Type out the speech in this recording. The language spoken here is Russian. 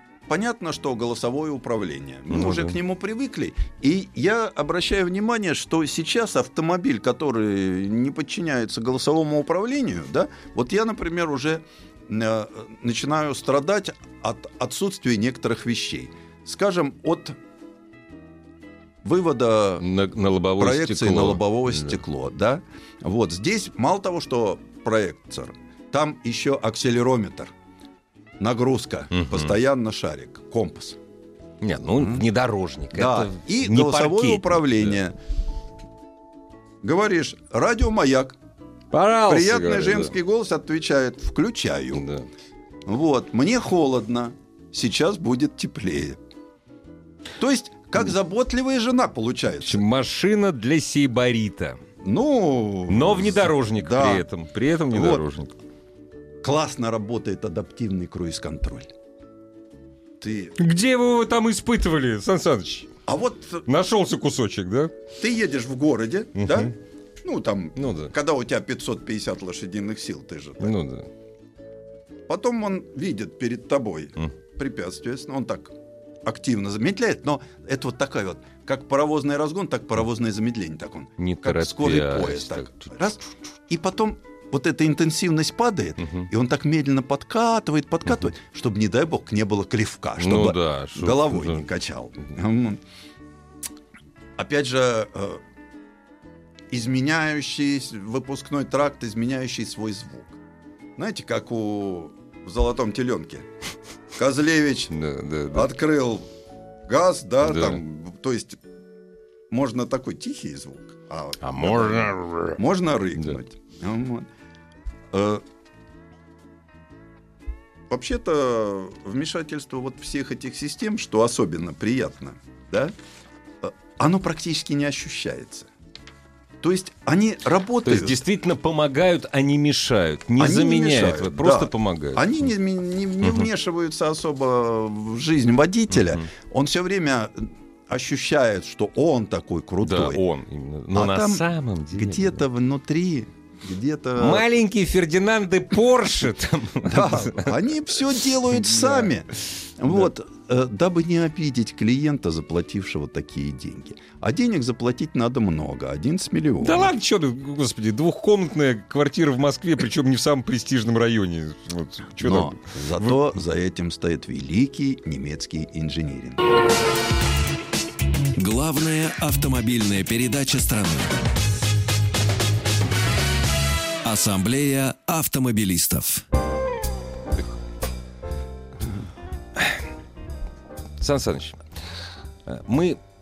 Понятно, что голосовое управление. Мы ну, уже да. к нему привыкли. И я обращаю внимание, что сейчас автомобиль, который не подчиняется голосовому управлению, да, вот я, например, уже э, начинаю страдать от отсутствия некоторых вещей. Скажем, от вывода на, на лобовое проекции стекло. на лобовое да. стекло, да. Вот здесь мало того, что проектор, там еще акселерометр – нагрузка, угу. постоянно шарик, компас. Нет, ну, внедорожник. Да, это и не голосовое паркетник, управление. Говоришь, радиомаяк. да. Пожалуйста, Приятный говорю, женский голос отвечает, включаю. Да. Да. Вот, мне холодно, сейчас будет теплее. То есть, как заботливая жена получается. машина для сейборита. Ну, Но внедорожник да. при этом. При этом Вот. Классно работает адаптивный круиз-контроль. Ты... Где вы его там испытывали, Сан Саныч? А вот Нашелся кусочек, да? ты едешь в городе, Мгм. да? Ну, там, Ну да. когда у тебя 550 лошадиных сил, ты же... так. Ну да. Потом он видит перед тобой М. препятствие, он так активно замедляет, но это вот такая вот, как паровозный разгон, так паровозное замедление, так он, Не как скорый поезд, так, так. раз, и потом вот эта интенсивность падает, Мгм. и он так медленно подкатывает, подкатывает, чтобы, не дай бог, не было клевка, чтобы Ну да. чтоб- головой да. не качал. Опять же, э, изменяющий выпускной тракт, изменяющий свой звук. Знаете, как у в золотом теленке. Козлевич Да, да, да. открыл газ, да, Да. там, то есть можно такой тихий звук, а, А можно... можно рыкнуть. Вот. Э, Вообще-то вмешательство вот всех этих систем, что особенно приятно, да, э, оно практически не ощущается. То есть они То работают. есть действительно помогают, а не мешают. Не Они не заменяют, мешают, вот просто да. помогают. Они не, не- не- не вмешиваются особо в жизнь водителя. Он все время ощущает, что он такой Да, крутой. он именно. Но А на там самом деле... Где-то внутри, где-то... Маленький Фердинанд де Порше там. Да, они все делают сами. Вот, э, дабы не обидеть клиента, заплатившего такие деньги. А денег заплатить надо много, 11 миллионов. Да ладно, что ты, господи, двухкомнатная квартира в Москве, причем не в самом престижном районе. Вот, Но там? зато за этим стоит великий немецкий инжиниринг. Главная автомобильная передача страны. Ассамблея автомобилистов. Сан Саныч, мы